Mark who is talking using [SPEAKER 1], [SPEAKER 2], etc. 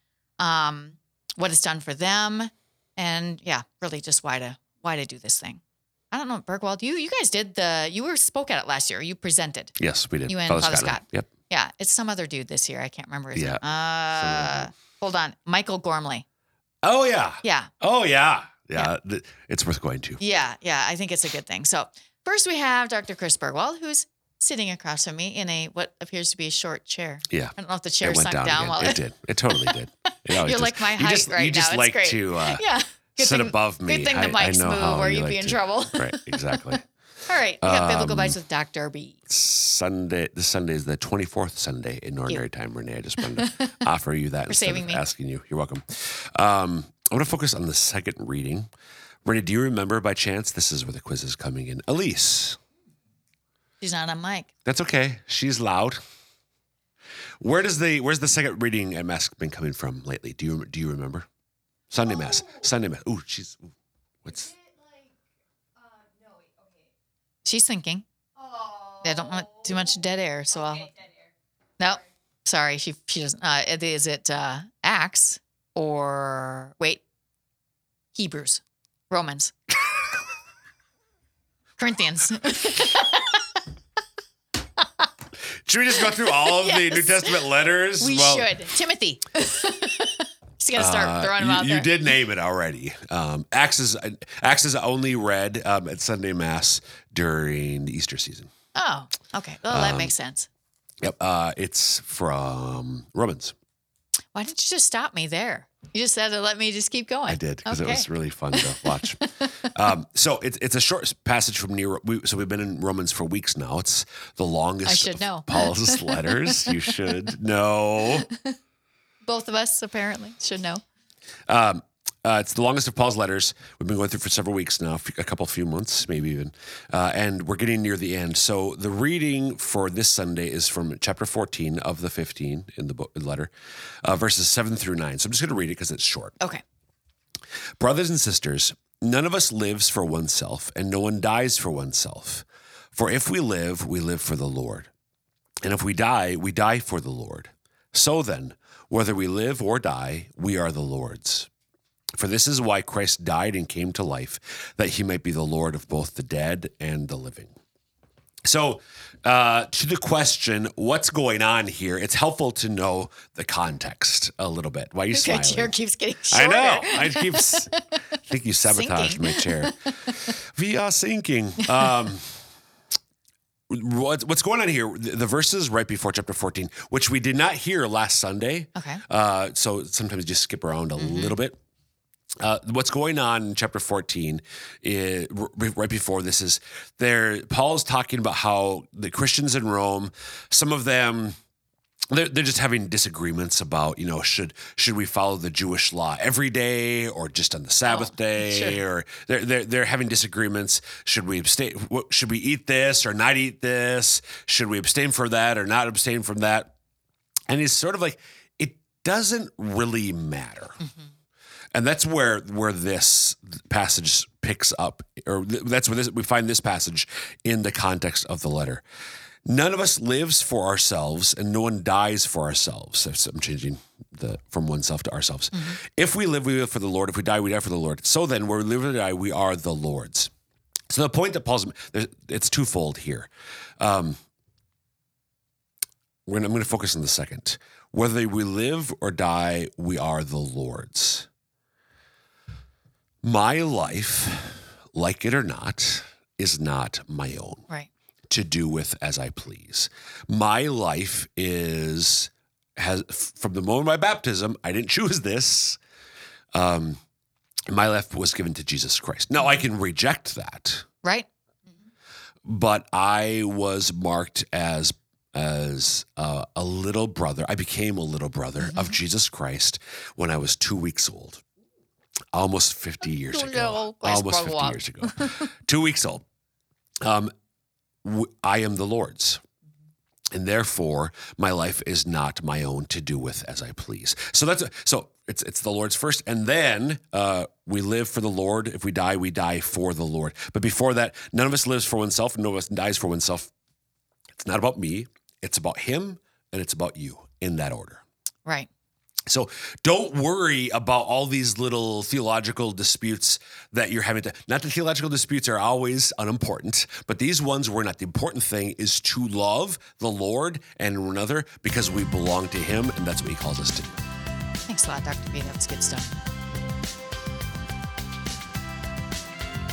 [SPEAKER 1] um, what it's done for them, and yeah, really just why to why to do this thing. I don't know, Bergwald. You you guys did the you were spoke at it last year. You presented.
[SPEAKER 2] Yes, we did.
[SPEAKER 1] You and Father Scott.
[SPEAKER 2] Yep.
[SPEAKER 1] Yeah, it's some other dude this year. I can't remember his
[SPEAKER 2] Yeah.
[SPEAKER 1] name. Uh, hold on, Michael Gormley.
[SPEAKER 2] Oh yeah.
[SPEAKER 1] Yeah,
[SPEAKER 2] Oh yeah. Yeah. th- It's worth going to.
[SPEAKER 1] Yeah, yeah, I think it's a good thing. So first we have Dr. Chris Bergwald, who's sitting across from me in a what appears to be a short chair.
[SPEAKER 2] Yeah.
[SPEAKER 1] I don't know if the chair
[SPEAKER 2] It went
[SPEAKER 1] sunk
[SPEAKER 2] down.
[SPEAKER 1] down,
[SPEAKER 2] again.
[SPEAKER 1] while
[SPEAKER 2] it did. It totally did. It always
[SPEAKER 1] You're like my
[SPEAKER 2] you just,
[SPEAKER 1] height right
[SPEAKER 2] You just
[SPEAKER 1] now. It's
[SPEAKER 2] like
[SPEAKER 1] great.
[SPEAKER 2] to uh,
[SPEAKER 1] yeah. Good
[SPEAKER 2] sit
[SPEAKER 1] thing,
[SPEAKER 2] above me.
[SPEAKER 1] good thing the
[SPEAKER 2] I- I
[SPEAKER 1] mics
[SPEAKER 2] know
[SPEAKER 1] move
[SPEAKER 2] how
[SPEAKER 1] or
[SPEAKER 2] you
[SPEAKER 1] you'd
[SPEAKER 2] like
[SPEAKER 1] be in
[SPEAKER 2] to-
[SPEAKER 1] trouble.
[SPEAKER 2] right. Exactly.
[SPEAKER 1] All right. We have biblical
[SPEAKER 2] Um,
[SPEAKER 1] bites with Dr. B.
[SPEAKER 2] Sunday. This Sunday is the 24th Sunday in ordinary time, Renee. I just wanted to offer you that instead
[SPEAKER 1] saving
[SPEAKER 2] of
[SPEAKER 1] me.
[SPEAKER 2] asking you. You're welcome. Um, I want to focus on the second reading. Renee, do you remember by chance? This is where the quiz is coming in. Elise.
[SPEAKER 1] She's not on mic.
[SPEAKER 2] That's okay. She's loud. Where does the where's the second reading at mass been coming from lately? Do you do you remember? Sunday mass.
[SPEAKER 1] Oh.
[SPEAKER 2] Sunday mass. Ooh, she's ooh, what's
[SPEAKER 1] She's thinking. I don't want too much dead air, so I'll No. Sorry, she she doesn't uh, it- is it uh Acts or wait. Hebrews. Romans. Corinthians.
[SPEAKER 2] should we just go through all of the New
[SPEAKER 1] Yes.
[SPEAKER 2] Testament letters?
[SPEAKER 1] We
[SPEAKER 2] Well,
[SPEAKER 1] should. Timothy. Just gonna start
[SPEAKER 2] uh,
[SPEAKER 1] throwing them
[SPEAKER 2] you,
[SPEAKER 1] out
[SPEAKER 2] you
[SPEAKER 1] there.
[SPEAKER 2] did name it already. Um, Acts is Acts is only read um, at Sunday mass during the Easter season.
[SPEAKER 1] Oh, okay. Well,
[SPEAKER 2] Um,
[SPEAKER 1] that makes sense.
[SPEAKER 2] Yep, uh, it's from Romans.
[SPEAKER 1] Why didn't you just stop me there? You just said to let me just keep going.
[SPEAKER 2] I did because
[SPEAKER 1] okay.
[SPEAKER 2] it was really fun to watch. um, so it's it's a short passage from near. We, so we've been in Romans for weeks now. It's the longest.
[SPEAKER 1] I should
[SPEAKER 2] of
[SPEAKER 1] know.
[SPEAKER 2] Paul's letters. You should know.
[SPEAKER 1] Both of us apparently should know.
[SPEAKER 2] Um, uh, it's the longest of Paul's letters. We've been going through for several weeks now, a couple few months, maybe even, uh, and we're getting near the end. So the reading for this Sunday is from chapter 14 of the 15 in the book, letter, uh, verses seven through nine. So I'm just going to read it because it's short.
[SPEAKER 1] Okay.
[SPEAKER 2] Brothers and sisters, none of us lives for oneself, and no one dies for oneself. For if we live, we live for the Lord. And if we die, we die for the Lord. So then, whether we live or die, we are the Lord's. For this is why Christ died and came to life, that he might be the Lord of both the dead and the living. So, uh, to the question, what's going on here? It's helpful to know the context a little bit. Why are you
[SPEAKER 1] Your
[SPEAKER 2] smiling?
[SPEAKER 1] chair keeps getting
[SPEAKER 2] I
[SPEAKER 1] shorter.
[SPEAKER 2] know. I keep. s- I think you sabotaged
[SPEAKER 1] Sinking.
[SPEAKER 2] my chair. we are sinking. Um, what, what's going on here? The, the verses right before chapter 14, which we did not hear last Sunday.
[SPEAKER 1] Okay.
[SPEAKER 2] Uh, so sometimes just skip around a little bit. Uh, what's going on in chapter 14 is, r- right before this is there paul's talking about how the christians in rome some of them they're, they're just having disagreements about you know should should we follow the jewish law every day or just on the sabbath day
[SPEAKER 1] sure.
[SPEAKER 2] or they're, they're they're having disagreements should we abstain what- should we eat this or not eat this should we abstain from that or not abstain from that and he's sort of like it doesn't really matter and that's where where this passage picks up or th- that's where this we find this passage in the context of the letter none of us lives for ourselves and no one dies for ourselves So- so i'm changing the from oneself to ourselves if we live we live for the lord if we die we die for the lord so then where we live or die we are the lord's so the point that paul's there's- it's twofold here um, when i'm going to focus on the second whether we live or die we are the lord's my life, like it or not, is not my own
[SPEAKER 1] Right.
[SPEAKER 2] to do with as I please. My life is has from the moment of my baptism, I didn't choose this. Um, my life was given to Jesus Christ. Now I can reject that,
[SPEAKER 1] Right?
[SPEAKER 2] but I was marked as as uh, a little brother. I became a little brother of Jesus Christ when I was two weeks old, almost 50 years
[SPEAKER 1] Oh,
[SPEAKER 2] ago.
[SPEAKER 1] Little Christ
[SPEAKER 2] Almost 50
[SPEAKER 1] grow up.
[SPEAKER 2] years ago. two weeks old. Um, w- I am the Lord's. And therefore, my life is not my own to do with as I please. So that's so it's it's the Lord's first, and then uh, we live for the Lord. If we die, we die for the Lord. But before that, none of us lives for oneself, no one of us dies for oneself. It's not about me. It's about him and it's about you in that order.
[SPEAKER 1] Right.
[SPEAKER 2] So don't worry about all these little theological disputes that you're having to. Not that theological disputes are always unimportant, but these ones were not. The important thing is to love the Lord and one another because we belong to him and that's what he calls us to do.
[SPEAKER 1] Thanks a lot, Dr. B. That was good stuff.